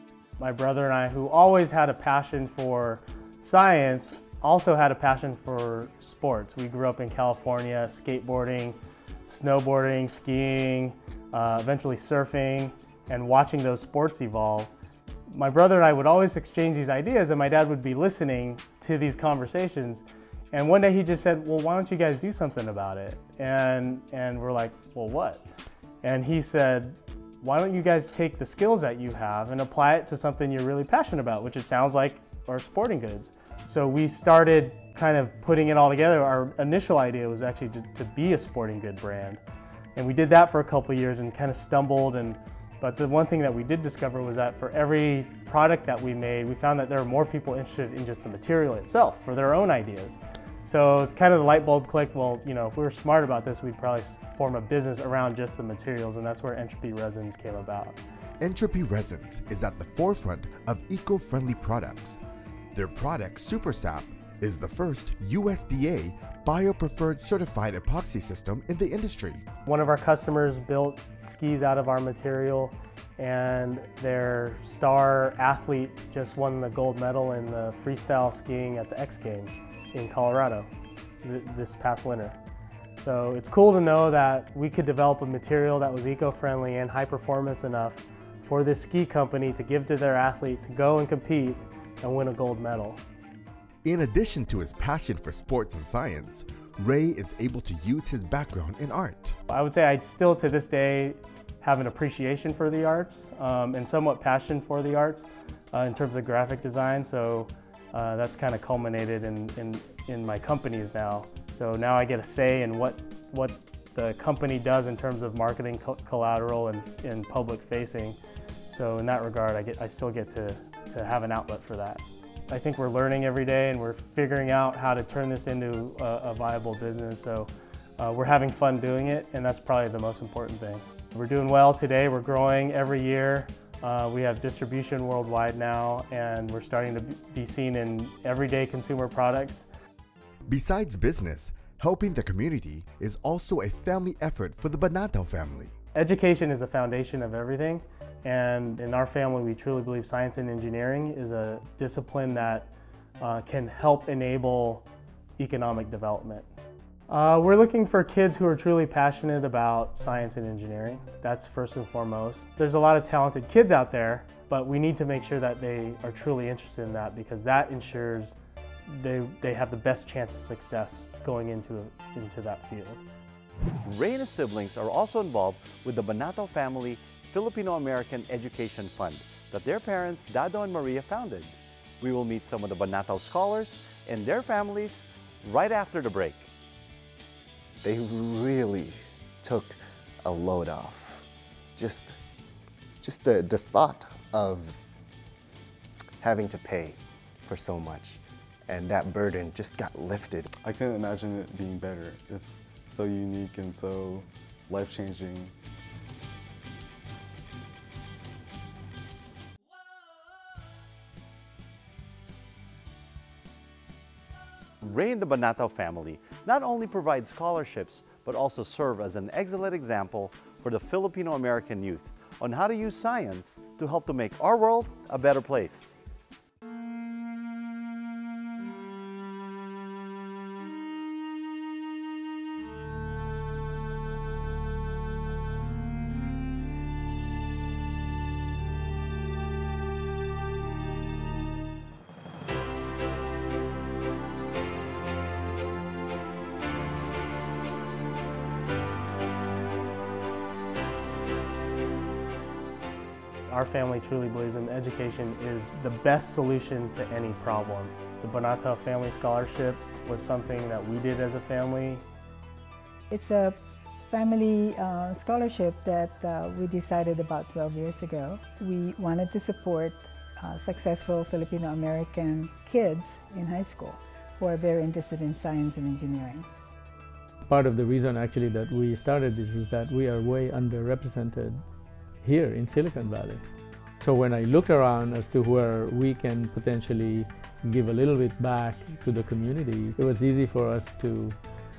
My brother and I, who always had a passion for science, also had a passion for sports. We grew up in California, skateboarding, snowboarding, skiing, uh, eventually surfing, and watching those sports evolve, my brother and I would always exchange these ideas, and my dad would be listening to these conversations. And one day he just said, "Well, why don't you guys do something about it?" And and we're like, "Well, what?" And he said, "Why don't you guys take the skills that you have and apply it to something you're really passionate about, which it sounds like are sporting goods." So we started kind of putting it all together. Our initial idea was actually to, to be a sporting good brand, and we did that for a couple years and kind of stumbled and but the one thing that we did discover was that for every product that we made, we found that there were more people interested in just the material itself for their own ideas. So kind of the light bulb clicked, well, you know, if we were smart about this, we'd probably form a business around just the materials, and that's where Entropy Resins came about. Entropy Resins is at the forefront of eco-friendly products. Their product, SuperSap, is the first USDA bio-preferred certified epoxy system in the industry. One of our customers built skis out of our material and their star athlete just won the gold medal in the freestyle skiing at the X Games in Colorado this past winter. So it's cool to know that we could develop a material that was eco-friendly and high performance enough for this ski company to give to their athlete to go and compete and win a gold medal. In addition to his passion for sports and science, Rey is able to use his background in art. I would say I still to this day have an appreciation for the arts um, and somewhat passion for the arts uh, in terms of graphic design. So uh, that's kind of culminated in, in, in my companies now. So now I get a say in what, what the company does in terms of marketing co- collateral and, and public facing. So in that regard, I, get, I still get to, to have an outlet for that. I think we're learning every day and we're figuring out how to turn this into a, a viable business. So uh, we're having fun doing it, and that's probably the most important thing. We're doing well today. We're growing every year. Uh, we have distribution worldwide now, and we're starting to be seen in everyday consumer products. Besides business, helping the community is also a family effort for the Banatao family. Education is the foundation of everything, and in our family, we truly believe science and engineering is a discipline that uh, can help enable economic development. Uh, we're looking for kids who are truly passionate about science and engineering. That's first and foremost. There's a lot of talented kids out there, but we need to make sure that they are truly interested in that because that ensures they, they have the best chance of success going into, into that field. Rey and his siblings are also involved with the Banatao Family Filipino American Education Fund that their parents, Dado and Maria, founded. We will meet some of the Banatao scholars and their families right after the break. they really took a load off. Just, just the, the thought of having to pay for so much. And that burden just got lifted. I couldn't imagine it being better. It's so unique and so life Rey and the Banatao family not only provide scholarships, but also serve as an excellent example for the Filipino American youth on how to use science to help to make our world a better place. Truly believes in education is the best solution to any problem. The Banatao Family Scholarship was something that we did as a family. It's a family uh, scholarship that uh, we decided about 12 years ago. We wanted to support uh, successful Filipino American kids in high school who are very interested in science and engineering. Part of the reason actually that we started this is that we are way underrepresented here in Silicon Valley. So when I look around as to where we can potentially give a little bit back to the community, it was easy for us to